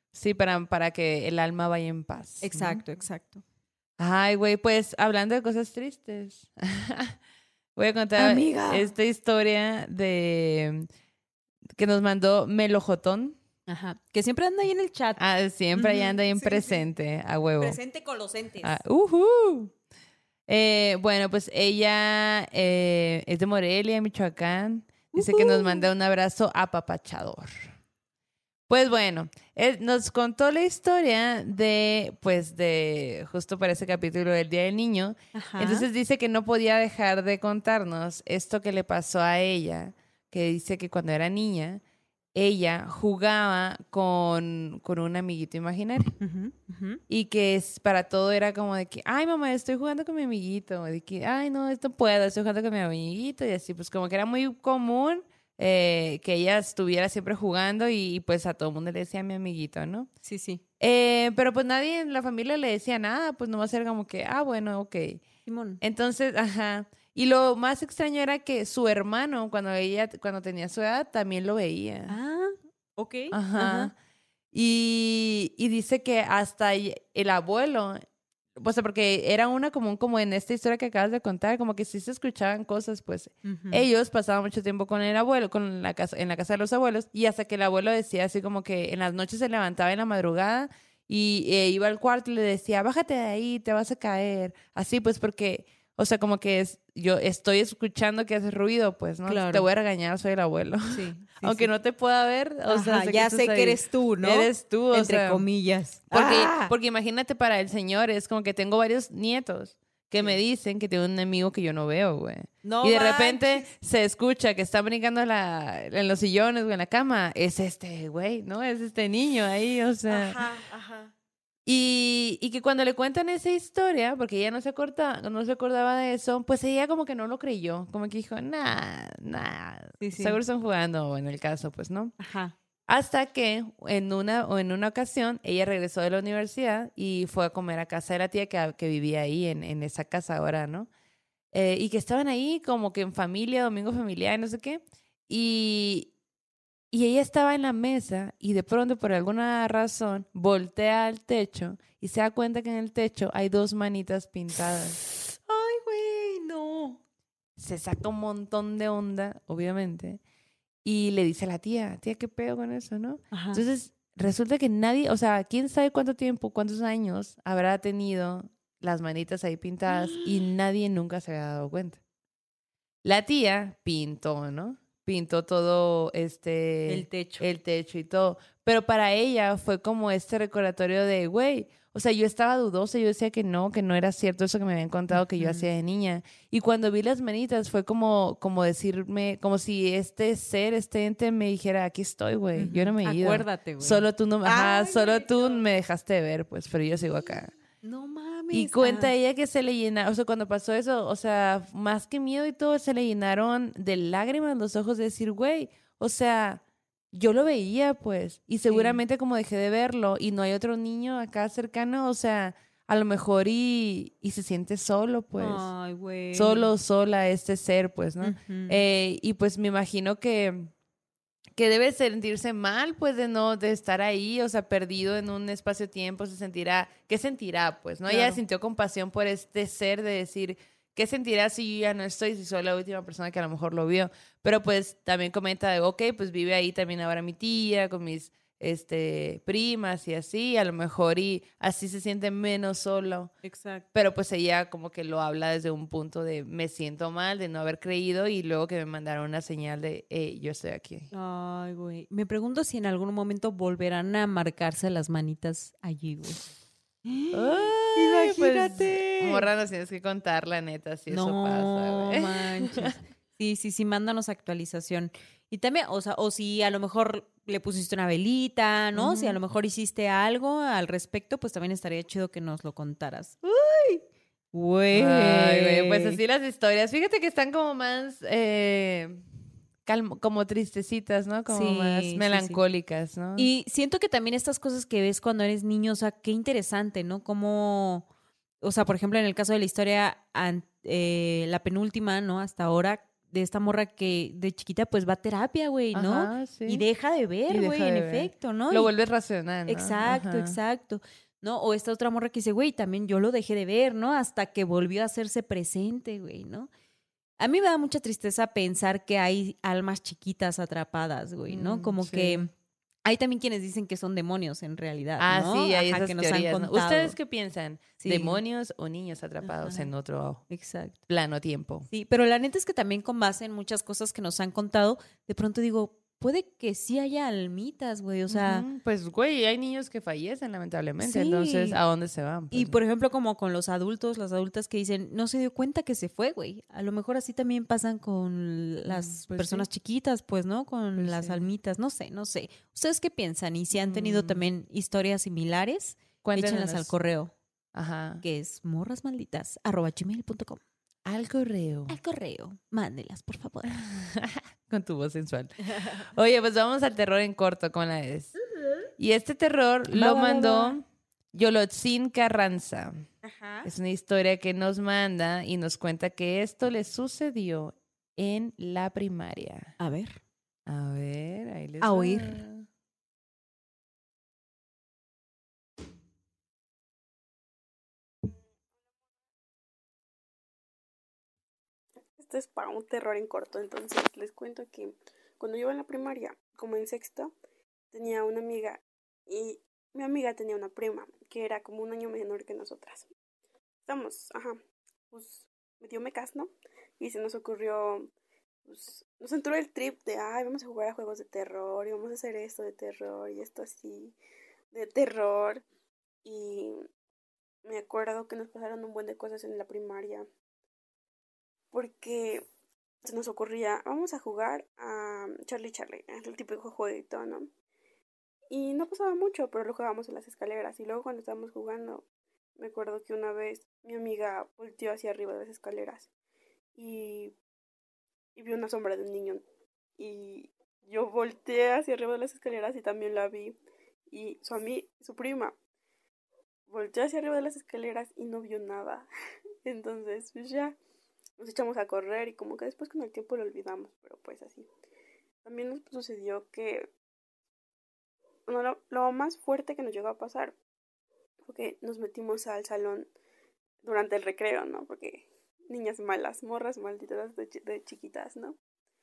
Sí, para, para que el alma vaya en paz. ¿no? Exacto, exacto. Ay, güey, pues hablando de cosas tristes. Voy a contar Amiga. esta historia de que nos mandó Melojotón. Ajá. Que siempre anda ahí en el chat. Ah, siempre ahí anda sí, sí, sí. presente, a huevo. Presente con los entes. Ah. Eh, bueno, pues ella eh, es de Morelia, Michoacán. Dice que nos manda un abrazo apapachador. Pues bueno, él nos contó la historia de, pues, de justo para ese capítulo del Día del Niño. Ajá. Entonces dice que no podía dejar de contarnos esto que le pasó a ella, que dice que cuando era niña, ella jugaba con, con un amiguito imaginario. Y que es, para todo era como de que, ay mamá, estoy jugando con mi amiguito. De que, ay no, esto puedo, estoy jugando con mi amiguito. Y así, pues como que era muy común eh, que ella estuviera siempre jugando y, y, pues a todo el mundo le decía mi amiguito, ¿no? Sí, sí. Eh, pero pues nadie en la familia le decía nada, pues nomás era como que, ah, bueno, ok. Simón. Entonces, ajá. Y lo más extraño era que su hermano, cuando ella, cuando tenía su edad, también lo veía. Ah, ok. Ajá. Y, y dice que hasta el abuelo, o sea, porque era una común como en esta historia que acabas de contar, como que sí se escuchaban cosas, pues ellos pasaban mucho tiempo con el abuelo, con la casa, en la casa de los abuelos, y hasta que el abuelo decía así como que en las noches se levantaba en la madrugada y eh, iba al cuarto y le decía, bájate de ahí, te vas a caer. Así pues porque, o sea, como que es, yo estoy escuchando que hace ruido, pues, ¿no? Claro. Te voy a regañar, soy el abuelo. Sí, sí, Aunque sí. no te pueda ver, o sea, sé ya sé que eres tú, ¿no? Eres tú, o Entre sea, comillas. Porque, Ah. porque imagínate para el señor, es como que tengo varios nietos que me dicen que tengo un amigo que yo no veo, güey. No y de repente se escucha que está brincando la, en los sillones o en la cama. Es este güey, ¿no? Es este niño ahí, o sea. Ajá, ajá. Y, y que cuando le cuentan esa historia, porque ella no se, acorda, no se acordaba de eso, pues ella como que no lo creyó. Como que dijo, nah, nah. Sí, sí. Seguro están jugando, en el caso, pues, ¿no? Ajá. Hasta que en una, o en una ocasión ella regresó de la universidad y fue a comer a casa de la tía que, que vivía ahí en, en esa casa ahora, ¿no? Eh, y que estaban ahí como que en familia, domingo familiar, no sé qué. Y, y ella estaba en la mesa y de pronto por alguna razón voltea al techo y se da cuenta que en el techo hay dos manitas pintadas. Ay, güey, no. Se saca un montón de onda, obviamente, y le dice a la tía, tía, ¿qué pedo con eso, no? Ajá. Entonces, resulta que nadie, o sea, quién sabe cuánto tiempo, cuántos años habrá tenido las manitas ahí pintadas y nadie nunca se había dado cuenta. La tía pintó, ¿no? Pintó todo este el techo. el techo y todo, pero para ella fue como este recordatorio de, güey, o sea, yo estaba dudosa, yo decía que no, que no era cierto eso que me habían contado que yo hacía de niña. Y cuando vi las manitas fue como, como decirme, como si este ser, este ente me dijera, aquí estoy, güey, yo no me he ido. Acuérdate, güey. Solo tú no, ajá, Ay, solo tú no. me dejaste de ver, pues, pero yo sigo acá. No mames. Y cuenta ella que se le llenaron, o sea, cuando pasó eso, o sea, más que miedo y todo, se le llenaron de lágrimas los ojos de decir, güey, o sea, yo lo veía, pues, y seguramente como dejé de verlo y no hay otro niño acá cercano, o sea, a lo mejor y, y se siente solo, pues, Ay, güey. solo, sola, este ser, pues, ¿no? Eh, y pues me imagino que, que debe sentirse mal, pues, de no, de estar ahí, o sea, perdido en un espacio-tiempo, se sentirá, ¿qué sentirá? Pues, ¿no? Ella Claro. sintió compasión por este ser de decir, ¿qué sentirá si yo ya no estoy, si soy la última persona que a lo mejor lo vio? Pero, pues, también comenta de, ok, pues vive ahí también ahora mi tía, con mis, este, primas y así, a lo mejor, y así se siente menos solo. Exacto. Pero pues ella como que lo habla desde un punto de me siento mal de no haber creído y luego que me mandaron una señal de hey, yo estoy aquí. Ay, güey. Me pregunto si en algún momento volverán a marcarse las manitas allí, güey. Ay, Imagínate. Pues, morra, nos tienes que contar la neta si eso pasa, güey. manches. Sí, sí, sí, mándanos actualización. Y también, o sea, o si a lo mejor le pusiste una velita, ¿no? Si a lo mejor hiciste algo al respecto, pues también estaría chido que nos lo contaras. ¡Uy! Güey. Ay, güey, pues así las historias. Fíjate que están como más eh, calmo- como tristecitas, ¿no? Como Sí, más sí, sí. melancólicas, ¿no? Y siento que también estas cosas que ves cuando eres niño, o sea, qué interesante, ¿no? Como, o sea, por ejemplo, en el caso de la historia, eh, la penúltima, ¿no? Hasta ahora, de esta morra que de chiquita pues va a terapia, güey, ¿no? Ajá, sí. Y deja de ver, güey, en ver. efecto, ¿no? Lo vuelves racional, ¿no? Exacto, Ajá. exacto. ¿No? O esta otra morra que dice, güey, también yo lo dejé de ver, ¿no? Hasta que volvió a hacerse presente, güey, ¿no? A mí me da mucha tristeza pensar que hay almas chiquitas atrapadas, güey, ¿no? Mm, Como sí. que hay también quienes dicen que son demonios en realidad, Ah, ¿no? sí, hay Ajá, esas que nos teorías, han ¿no? contado. ¿Ustedes qué piensan? Sí. ¿Demonios o niños atrapados Ajá. en otro Exacto. plano tiempo? Sí, pero la neta es que también con base en muchas cosas que nos han contado, de pronto digo, puede que sí haya almitas, güey, o sea... Pues, güey, hay niños que fallecen, lamentablemente. Sí. Entonces, ¿a dónde se van? Y Pues, por ejemplo, como con los adultos, las adultas que dicen, no se dio cuenta que se fue, güey. A lo mejor así también pasan con las pues personas chiquitas, pues, ¿no? Con Pues las sí. almitas, no sé, no sé. ¿Ustedes qué piensan? Y si han tenido Mm. también historias similares, échenlas al correo, Ajá. que es morrasmalditas, arroba gmail.com. Al correo. Al correo, mándelas, por favor. Con tu voz sensual. Oye, pues vamos al terror en corto, ¿cómo la es? Y este terror Va, lo va, mandó va. Yolotzin Carranza. Ajá. Es una historia que nos manda y nos cuenta que esto le sucedió en la primaria. A ver. A ver, ahí les A oír. Es para un terror en corto, entonces les cuento que cuando yo iba en la primaria, como en sexto, tenía una amiga y mi amiga tenía una prima que era como un año menor que nosotras. Estamos, ajá, pues medio mecas, ¿no? Y se nos ocurrió, pues nos entró el trip de, ay, vamos a jugar a juegos de terror y vamos a hacer esto de terror y esto así de terror. Y me acuerdo que nos pasaron un buen de cosas en la primaria porque se nos ocurría, vamos a jugar a Charlie Charlie, el típico jueguito, ¿no? Y no pasaba mucho, pero lo jugábamos en las escaleras. Y luego cuando estábamos jugando, me acuerdo que una vez mi amiga volteó hacia arriba de las escaleras y, y vi una sombra de un niño. Y yo volteé hacia arriba de las escaleras y también la vi. Y su, ami su prima volteó hacia arriba de las escaleras y no vio nada. Entonces, pues ya nos echamos a correr y como que después con el tiempo lo olvidamos, pero pues así. También nos sucedió que bueno, lo, más fuerte que nos llegó a pasar fue que nos metimos al salón durante el recreo, ¿no? Porque niñas malas, morras malditas de chiquitas, ¿no?